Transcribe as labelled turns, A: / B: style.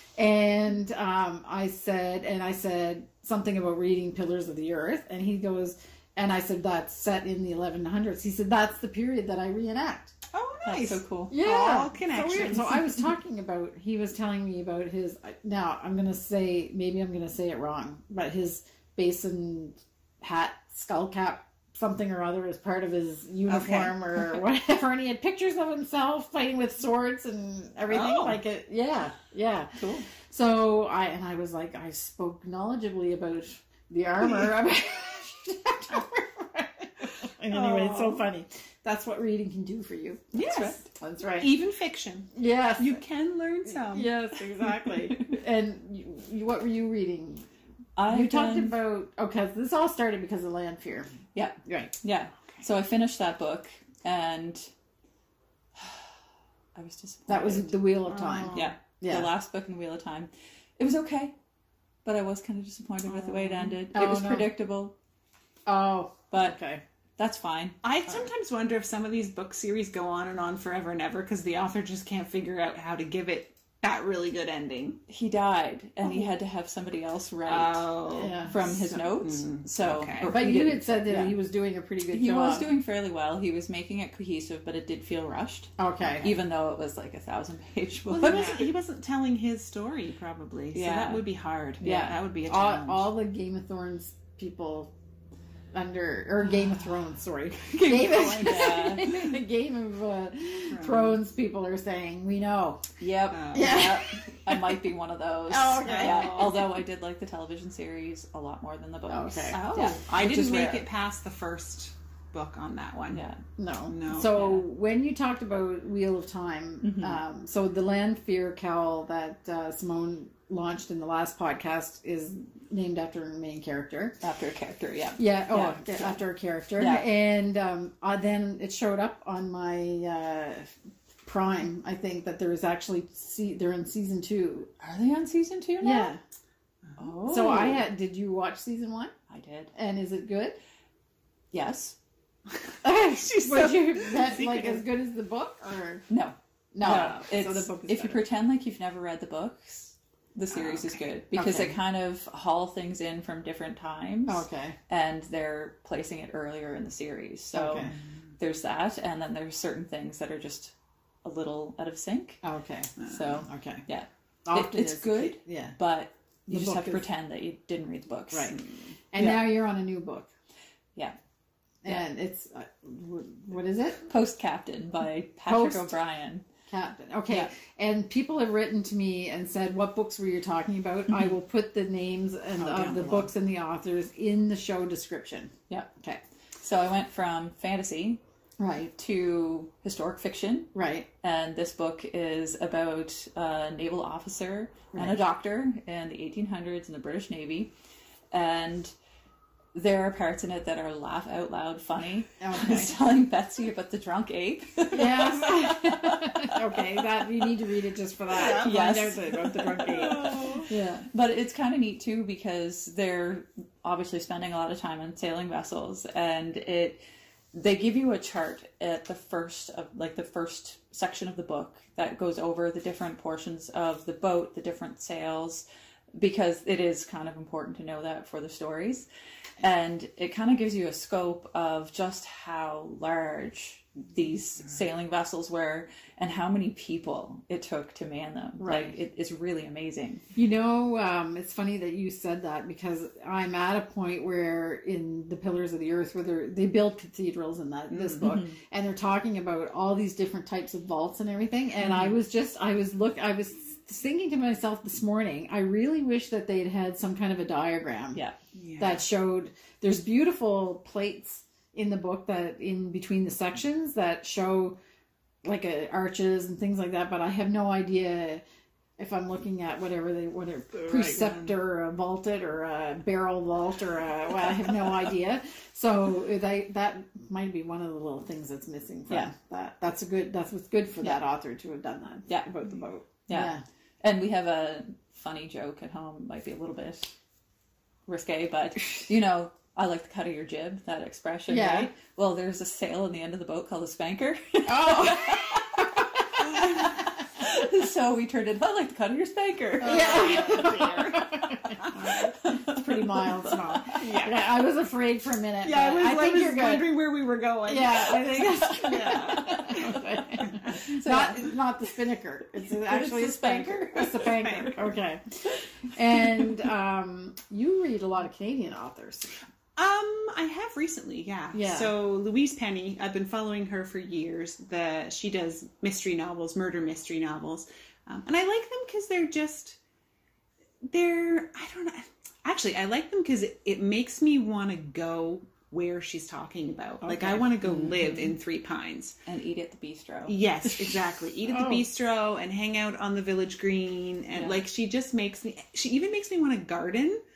A: and um, I said, and I said something about reading Pillars of the Earth, and he goes, and I said that's set in the 1100s. He said that's the period that I reenact.
B: Oh,
C: That's
B: nice.
C: so cool.
A: Yeah,
B: All
A: So,
B: connections.
A: weird. So I was talking about. He was telling me about his. Now I'm gonna say maybe I'm gonna say it wrong, but his basin hat, skull cap, something or other, as part of his uniform or whatever. And he had pictures of himself fighting with swords and everything.
B: Oh.
A: Like it. Yeah, yeah.
C: Cool.
A: So I and I was like, I spoke knowledgeably about the armor. and anyway, it's so funny. That's what reading can do for you.
B: Yes.
C: right.
A: That's right.
B: Even fiction.
A: Yes.
B: You can learn some.
A: Yes, exactly. and you, you, what were you reading?
C: I
A: you talked about oh, okay. This all started because of Lanfear,
C: Yeah.
A: right?
C: Yeah. So I finished that book and I was disappointed.
A: That was the Wheel of Time.
C: yeah.
A: Yeah.
C: The last book in the Wheel of Time. It was okay, but I was kind of disappointed with the way it oh. ended.
A: Oh,
C: it was
A: no.
C: predictable,
A: Oh,
C: but
A: okay.
C: that's fine.
B: I sometimes wonder if some of these book series go on and on forever and ever because the author just can't figure out how to give it that really good ending.
C: He died, and he had to have somebody else write
B: Oh.
A: Yeah.
C: from his
B: so-
C: notes.
B: mm,
C: so,
B: okay.
A: But you had said that
C: yeah.
A: he was doing a pretty good
C: He
A: job.
C: was doing fairly well. He was making it cohesive, but it did feel rushed,
A: okay.
C: even though it was like a thousand page book.
B: Well, he wasn't, he wasn't telling his story, probably. So
C: Yeah.
B: that would be hard.
C: Yeah.
B: That would be a
A: all,
B: challenge.
A: all the Game of Thrones people under or Game of Thrones, sorry,
B: Game of
A: of
C: Thrones.
A: Game of uh, Thrones people are saying we know.
C: Yep.
B: Oh.
A: Yeah.
C: Yep. I might be one of those.
A: Oh, okay.
C: Yeah. Although I did like the television series a lot more than the books.
A: Okay.
B: Oh,
C: Yeah.
B: I
C: Which
B: didn't make
C: rare.
B: it past the first book on that one.
C: Yeah.
A: No.
B: No.
A: So when you talked about Wheel of Time,
C: Mm-hmm.
A: um, so the Lanfear cowl that uh, Simone launched in the last podcast is named after her main character.
C: After a character, yeah.
A: Yeah, oh,
C: Yeah.
A: after a character.
C: Yeah.
A: And um, uh, then it showed up on my uh, Prime, I think, that there was actually, se- they're in season two.
C: Are they on season two now?
A: Yeah.
C: Oh.
A: So I had, did you watch season one?
C: I did.
A: And is it good?
C: Yes.
B: She's
A: Was
B: so
A: you that like as good as the book or
C: No.
A: no?
C: No. It's,
A: so the book is
C: if you pretend like you've never read the books, the series is
B: okay.
C: good because
A: Okay.
C: they kind of haul things in from different times.
A: okay.
C: and they're placing it earlier in the series. So
A: Okay.
C: there's that, and then there's certain things that are just a little out of sync.
A: Okay.
C: So
A: Okay.
C: yeah,
A: Often
C: it's good.
A: Yeah.
C: but you
A: The
C: just have to
A: is-
C: pretend that you didn't read the books.
A: Right. And
C: Yeah.
A: now you're on a new book.
C: Yeah.
A: And it's uh, what is it?
C: Post Captain by Patrick
A: Post-
C: O'Brian.
A: Captain. Okay.
C: Yeah.
A: And people have written to me and said, "What books were you talking about?" Mm-hmm. I will put the names and
B: Oh,
A: uh,
B: of
A: the
B: below.
A: books and the authors in the show description.
C: Yeah.
A: Okay.
C: So I went from fantasy
A: Right.
C: to historic fiction,
A: Right.
C: and this book is about a naval officer and a doctor in the 1800s in the British Navy, and there are parts in it that are laugh out loud funny. Oh,
A: I
C: was telling Betsy about the drunk ape.
A: Yes. okay. That you need to read it just for that. Find
C: Yes.
A: out about the drunk ape. Yeah.
C: But it's kind of neat too because they're obviously spending a lot of time on sailing vessels, and it they give you a chart at the first of like the first section of the book that goes over the different portions of the boat, the different sails, because it is kind of important to know that for the stories, and it kind of gives you a scope of just how large these mm-hmm. sailing vessels were and how many people it took to man them.
A: Right.
C: Like it is really amazing.
A: You know, um, it's funny that you said that because I'm at a point where in the Pillars of the Earth, where they're, they build cathedrals in that this mm-hmm. book, and they're talking about all these different types of vaults and everything. And I mm-hmm. was just, I was look, I was thinking to myself this morning, I really wish that they'd had some kind of a diagram
C: Yeah.
A: that showed. There's beautiful plates in the book that in between the sections that show like a, arches and things like that, but I have no idea if I'm looking at whatever they what a preceptor or a vaulted or a barrel vault or a, well, I have no idea. So they, that might be one of the little things that's missing from
C: Yeah.
A: that. That's a good. That's what's good for that author to have done that.
C: Yeah.
A: about the boat.
C: Yeah. And we have a funny joke at home, might be a little bit risque, but you know, I like the cut of your jib, that expression,
A: Yeah.
C: right? Well, there's a sail on the end of the boat called a spanker.
A: Oh,
C: so we turned it, I like the cut of your spanker.
A: yeah. it's pretty mild. It's not. Yeah. I was afraid for a minute.
B: Yeah, I was,
A: I
B: I was
A: you're good.
B: wondering where we were going.
A: Yeah, I think
B: Yeah.
A: it's not not the spinnaker. It's actually
C: the
A: a spanker.
C: spanker.
A: It's the spanker. Okay. And um, you read a lot of Canadian authors.
B: Um, I have recently, yeah.
A: Yeah.
B: So Louise Penny, I've been following her for years. The she does mystery novels, murder mystery novels, um, and I like them because they're just they're I don't know. Actually, I like them because it, it makes me want to go where she's talking about. Like I want to go live in Three Pines.
C: And eat at the bistro.
B: Yes, exactly. Eat at the
A: Oh.
B: bistro and hang out on the village green, and
C: Yeah.
B: like she just makes me. She even makes me want to garden